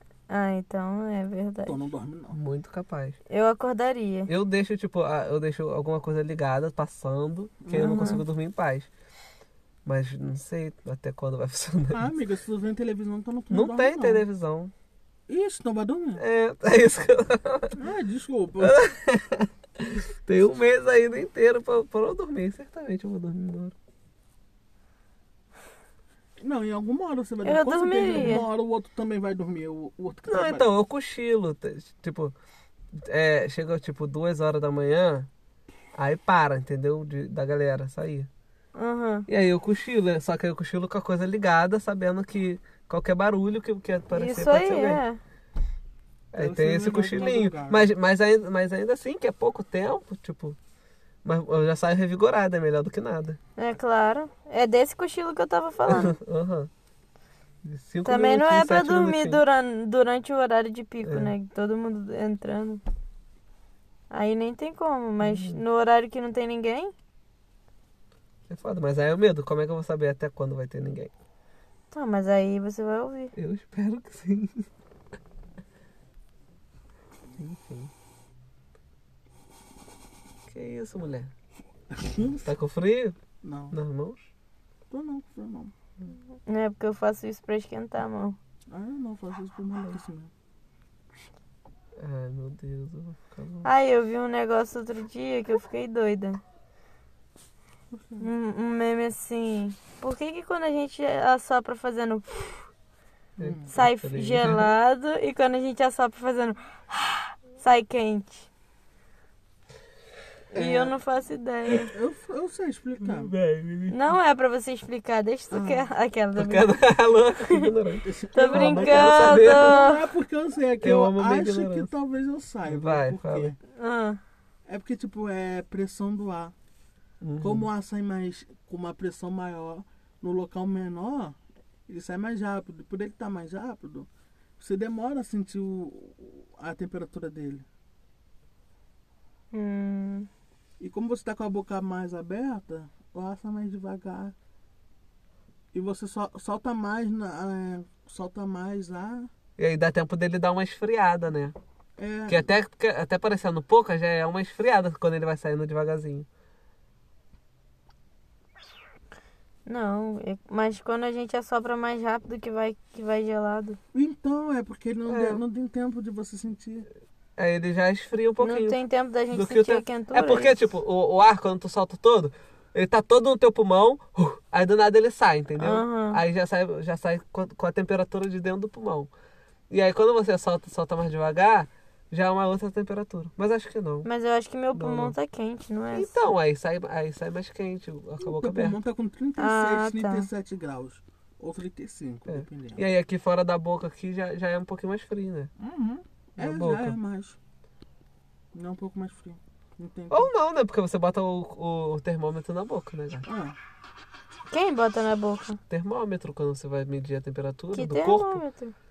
Ah, então é verdade. Então não dorme, não. Muito capaz. Eu acordaria. Eu deixo, tipo, a- eu deixo alguma coisa ligada, passando, que eu não consigo dormir em paz. Mas não sei até quando vai funcionar. Ah, amiga, se tu vê televisão, então não, tu não dorme, tem televisão. Ixi, não vai dormir. É, é isso que eu. Ah, desculpa. Tem um mês ainda inteiro pra, pra eu dormir. Certamente eu vou dormir uma hora. Não, em alguma hora você vai Eu dormir. Quando tem dormiria. Uma hora o outro também vai dormir. O, o outro que Não, trabalha. então, eu cochilo. t- Tipo, é, chega tipo duas horas da manhã, aí para, entendeu? De- da galera sair. Aham. E aí eu cochilo, é, só que eu cochilo com a coisa ligada, sabendo que qualquer barulho que, que aparecer Isso pode aí, ser bem. é. Aí tem Deve ser esse melhor de cochilinho. madrugada. Mas, mas, ainda, mas ainda assim, que é pouco tempo, tipo. Mas eu já saio revigorada, é melhor do que nada. É claro. É desse cochilo que eu tava falando. Aham. De cinco Ah. Também não é minutinhos, pra sete dormir minutinhos. durante, durante o horário de pico, É. né? Que Todo mundo entrando. Aí nem tem como, mas Uhum. no horário que não tem ninguém, É foda, mas aí é o medo. Como é que eu vou saber até quando vai ter ninguém? tá, mas aí você vai ouvir. Eu espero que sim. Enfim. Que isso, mulher? Tá com frio Hum? Não, nas mãos? tô não, tô não. Não é porque eu faço isso pra esquentar a mão. Ah, eu não faço isso por maluquice mesmo. Ai, meu Deus, eu vou ficar louco. Ai, eu vi um negócio outro dia que eu fiquei doida. um, um meme assim. Por que, que quando a gente assopra fazendo. Ah, sai gelado e quando a gente assopra fazendo. sai quente? E eu não faço ideia. Eu, eu sei explicar. Não é pra você explicar, deixa tu que aquela da Cara, é louco, ignorante. Tô Não, mas quero Ah. saber. Não brincando! é porque eu não sei, é que Eu eu, amo minha acho que ignorância. talvez eu saiba. Vai, por fala. quê? Ah, É porque, tipo, é pressão do ar. Uhum. Como o ar sai mais com uma pressão maior no local menor, ele sai mais rápido. Por ele estar mais rápido, você demora a sentir o- a temperatura dele. hum. E como você tá com a boca mais aberta, o ar sai mais devagar. E você sol- solta mais na, é, solta mais ar. é? E aí dá tempo dele dar uma esfriada, né? É, Que até, que até parecendo pouca, já é uma esfriada quando ele vai saindo devagarzinho. Não, é- mas quando a gente assopra mais rápido que vai, que vai gelado. Então, é porque ele não, É. deu- não tem tempo de você sentir. Aí ele já esfria um pouquinho. Não tem tempo da gente do que o sentir a tempo. quentura. É porque, tipo, o, o ar, quando tu solta todo, ele tá todo no teu pulmão, uh, aí do nada ele sai, entendeu? Aham. Aí já sai, já sai com, a, com a temperatura de dentro do pulmão. E aí quando você solta, solta mais devagar, já é uma outra temperatura. Mas acho que não. Mas eu acho que meu Não, pulmão não. tá quente, não é? Então, aí sai, aí sai mais quente, a Uhum. boca o pulmão aberta. tá com 36, Ah, tá. 37 graus. Ou 35, É. dependendo. E aí aqui fora da boca aqui já, já é um pouquinho mais frio, né? Uhum. Na É, boca. já é mais. Não é um pouco mais frio. Não tem Ou não, né? Porque você bota o, o- o termômetro na boca, né, gata? como. É. Quem bota na boca? Termômetro, quando você vai medir a temperatura que do corpo. termômetro?